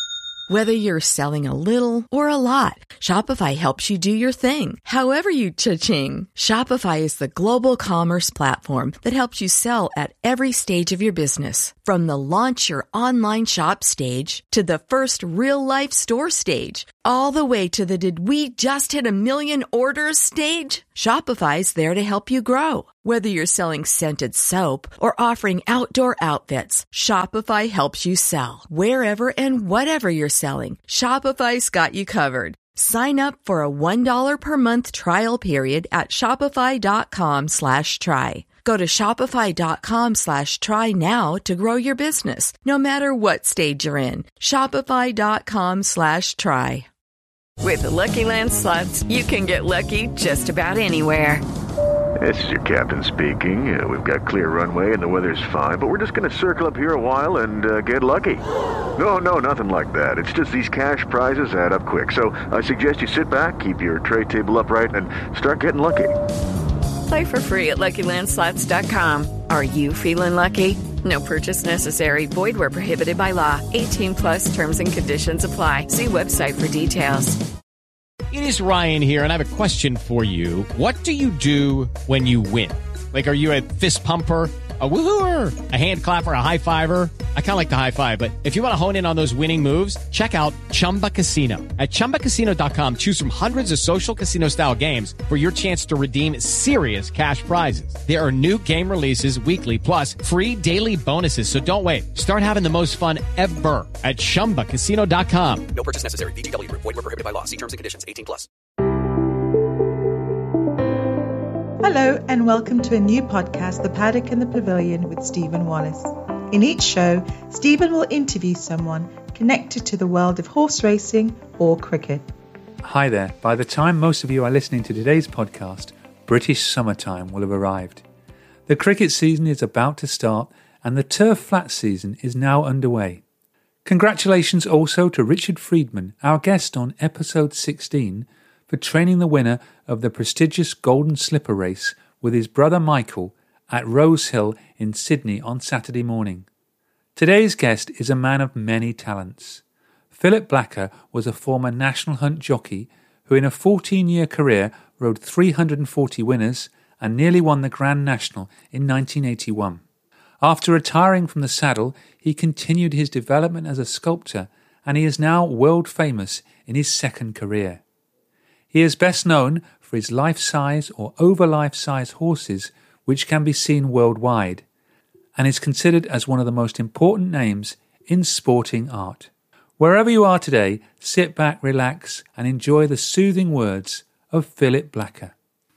Whether you're selling a little or a lot, Shopify helps you do your thing, however you cha-ching. Shopify is the global commerce platform that helps you sell at every stage of your business. From the launch your online shop stage to the first real life store stage, all the way to the did we just hit a million orders stage. Shopify's there to help you grow. Whether you're selling scented soap or offering outdoor outfits, Shopify helps you sell. Wherever and whatever you're selling, Shopify's got you covered. Sign up for a $1 per month trial period at shopify.com slash try. Go to shopify.com slash try now to grow your business, no matter what stage you're in. Shopify.com slash try. With the Lucky Land slots, you can get lucky just about anywhere. This is your captain speaking. Uh, we've got clear runway and the weather's fine, but we're just going to circle up here a while and uh, get lucky. No, no, nothing like that. It's just these cash prizes add up quick. So I suggest you sit back, keep your tray table upright, and start getting lucky. Play for free at LuckyLandSlots.com. Are you feeling lucky? No purchase necessary. Void where prohibited by law. 18 plus terms and conditions apply. See website for details. It is Ryan here, and I have a question for you. What do you do when you win? Like, are you a fist pumper? A woohooer, a hand clapper, a high fiver. I kind of like the high five, but if you want to hone in on those winning moves, check out Chumba Casino. At ChumbaCasino.com, choose from hundreds of social casino style games for your chance to redeem serious cash prizes. There are new game releases weekly, plus free daily bonuses. So don't wait. Start having the most fun ever at ChumbaCasino.com. No purchase necessary. Group. Void were prohibited by law. See terms and conditions. 18 plus. Hello, and welcome to a new podcast, The Paddock and the Pavilion with Stephen Wallace. In each show, Stephen will interview someone connected to the world of horse racing or cricket. Hi there. By the time most of you are listening to today's podcast, British summertime will have arrived. The cricket season is about to start, and the turf flat season is now underway. Congratulations also to Richard Freedman, our guest on episode 16, for training the winner of the prestigious Golden Slipper race with his brother Michael at Rosehill in Sydney on Saturday morning. Today's guest is a man of many talents. Philip Blacker was a former national hunt jockey who, in a 14 year career, rode 340 winners and nearly won the Grand National in 1981. After retiring from the saddle, he continued his development as a sculptor and he is now world famous in his second career. He is best known for his life size or over life size horses, which can be seen worldwide, and is considered as one of the most important names in sporting art. Wherever you are today, sit back, relax, and enjoy the soothing words of Philip Blacker.